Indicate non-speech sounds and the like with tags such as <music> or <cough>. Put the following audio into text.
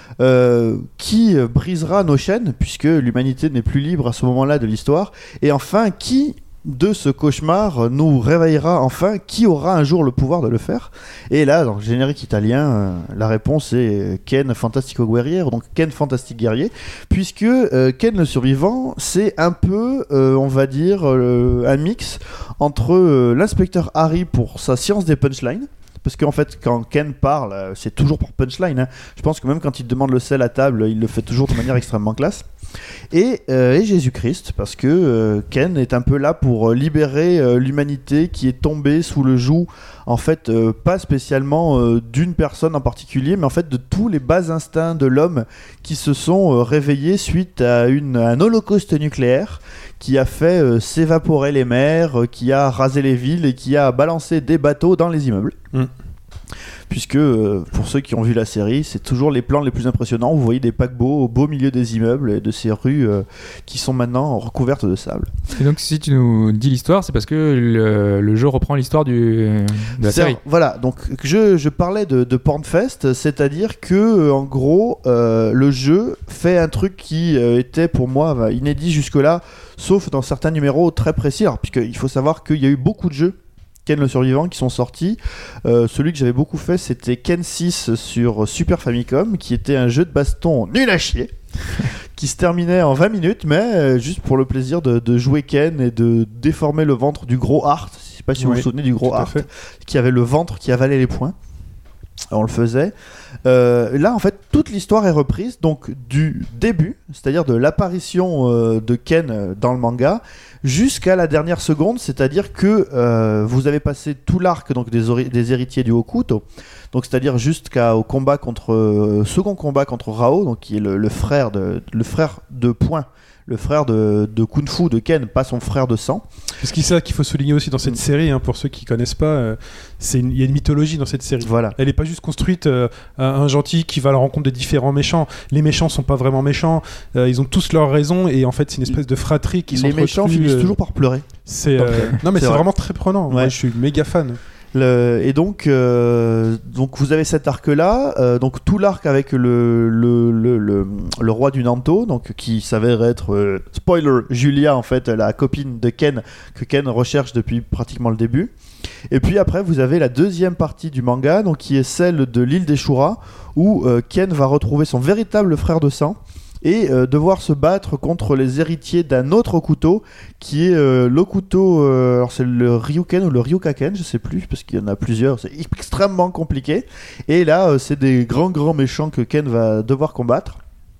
Euh, qui euh, brisera nos chaînes puisque l'humanité n'est plus libre à ce moment-là de l'histoire et enfin qui de ce cauchemar euh, nous réveillera enfin qui aura un jour le pouvoir de le faire et là dans le générique italien euh, la réponse est euh, Ken Fantastico Guerriero donc Ken Fantastique Guerrier puisque euh, Ken le survivant c'est un peu euh, on va dire euh, un mix entre euh, l'inspecteur Harry pour sa science des punchlines. Parce qu'en fait, quand Ken parle, euh, c'est toujours pour punchline. hein. Je pense que même quand il demande le sel à table, il le fait toujours de manière extrêmement classe. Et, euh, et Jésus-Christ, parce que euh, Ken est un peu là pour euh, libérer euh, l'humanité qui est tombée sous le joug, en fait, euh, pas spécialement euh, d'une personne en particulier, mais en fait de tous les bas instincts de l'homme qui se sont euh, réveillés suite à, une, à un holocauste nucléaire qui a fait euh, s'évaporer les mers, euh, qui a rasé les villes et qui a balancé des bateaux dans les immeubles. Mm. Puisque, euh, pour ceux qui ont vu la série, c'est toujours les plans les plus impressionnants. Vous voyez des paquebots au beau milieu des immeubles et de ces rues euh, qui sont maintenant recouvertes de sable. Et donc, si tu nous dis l'histoire, c'est parce que le, le jeu reprend l'histoire du, de la C'est- série. Voilà, donc je, je parlais de, de Pornfest, c'est-à-dire que euh, en gros, euh, le jeu fait un truc qui euh, était pour moi bah, inédit jusque-là, sauf dans certains numéros très précis, alors, puisqu'il faut savoir qu'il y a eu beaucoup de jeux. Ken le survivant qui sont sortis. Euh, celui que j'avais beaucoup fait, c'était Ken 6 sur Super Famicom, qui était un jeu de baston nul à chier, <laughs> qui se terminait en 20 minutes, mais euh, juste pour le plaisir de, de jouer Ken et de déformer le ventre du gros Hart. Je sais pas si vous vous Oui, souvenez du gros tout à Hart fait. qui avait le ventre qui avalait les points. On le faisait. Euh, là, en fait, toute l'histoire est reprise donc du début, c'est-à-dire de l'apparition euh, de Ken euh, dans le manga, jusqu'à la dernière seconde, c'est-à-dire que euh, vous avez passé tout l'arc donc des, ori- des héritiers du Hokuto, donc c'est-à-dire jusqu'au combat contre euh, second combat contre Rao, donc qui est le, le frère de le frère de Point, le frère de, de Kung Fu, de Ken, pas son frère de sang. Parce que c'est ça qu'il faut souligner aussi dans cette série, hein, pour ceux qui connaissent pas, euh, c'est une- il y a une mythologie dans cette série. Voilà. Elle n'est pas juste construite euh, à un gentil qui va à la rencontre des différents méchants. Les méchants sont pas vraiment méchants. euh, ils ont tous leurs raisons et en fait c'est une espèce de fratrie qui les méchants s'entretuent, finissent euh, toujours par pleurer. C'est Donc, euh, non mais c'est c'est vrai. vraiment très prenant. Moi Ouais. je suis méga fan. Le- et donc, euh, donc vous avez cet arc-là, euh, donc tout l'arc avec le, le, le, le- le roi du Nanto, donc qui s'avère être euh, spoiler Julia en fait, la copine de Ken que Ken recherche depuis pratiquement le début. Et puis après, vous avez la deuxième partie du manga, donc qui est celle de l'île des Shura, où euh, Ken va retrouver son véritable frère de sang et euh, devoir se battre contre les héritiers d'un autre couteau qui est euh, le couteau, euh, alors c'est le Ryuken ou le Ryukaken, je sais plus, parce qu'il y en a plusieurs, c'est extrêmement compliqué. Et là, euh, c'est des grands, grands méchants que Ken va devoir combattre.